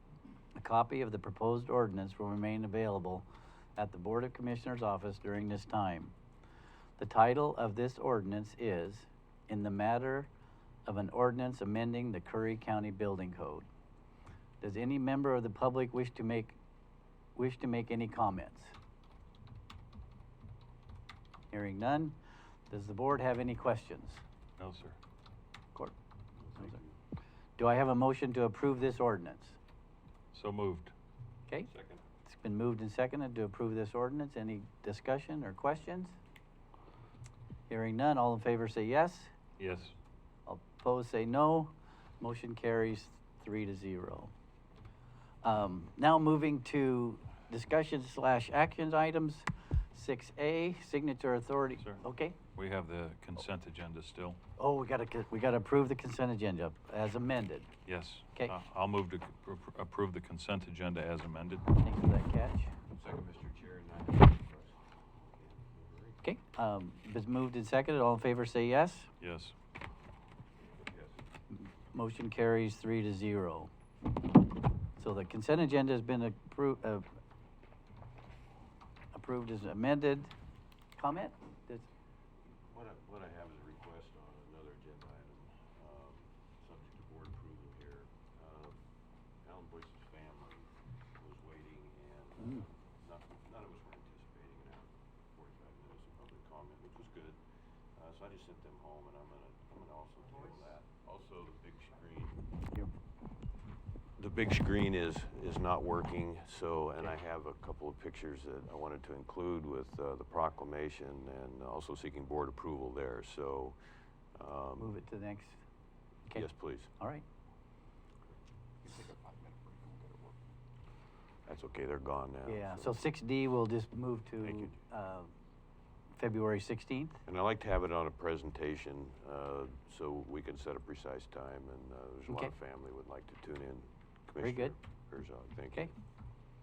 A copy of the proposed ordinance will remain available at the Board of Commissioners' office during this time. The title of this ordinance is In the Matter of an Ordinance Amending the Curry County Building Code. Does any member of the public wish to make, wish to make any comments? Hearing none, does the board have any questions? No, sir. Court. Do I have a motion to approve this ordinance? So moved. Okay, Second. it's been moved and seconded to approve this ordinance. Any discussion or questions? Hearing none, all in favor say yes. Yes. All Opposed say no. Motion carries three to zero. Um, Now moving to discussion slash actions items. Six A, signature authority. Sir. Okay. We have the consent agenda still. Oh, we gotta, c- we gotta approve the consent agenda as amended. Yes. 'Kay. Uh, I'll move to c- appro- approve the consent agenda as amended. Thanks for that catch. Second, Mr. Chair, and I. Okay, um, it's moved and seconded. All in favor say yes. Yes. Motion carries three to zero. So the consent agenda has been approved, uh, approved as amended. Comment? Does- What I, what I have is a request on another agenda item, um, subject to board approval here. Um, Alan Boyce's family was waiting and, Mm. uh, not, none of us were anticipating an hour, and forty-five minutes of public comment, which was good. Uh, so I just sent them home and I'm gonna, I'm gonna also table that. Also, the big screen. Here. The big screen is, is not working, so, and I have a couple of pictures that I wanted to include with uh, the proclamation and also seeking board approval there, so. um, Move it to the next. Okay. Yes, please. All right. That's okay, they're gone now. Yeah, so six D will just move Thank to, you. uh, February sixteenth. And I like to have it on a presentation, uh, so we can set a precise time, and uh, there's a lot Okay. of family would like to tune in. Very good. Commissioner Herzog, thank you. Okay.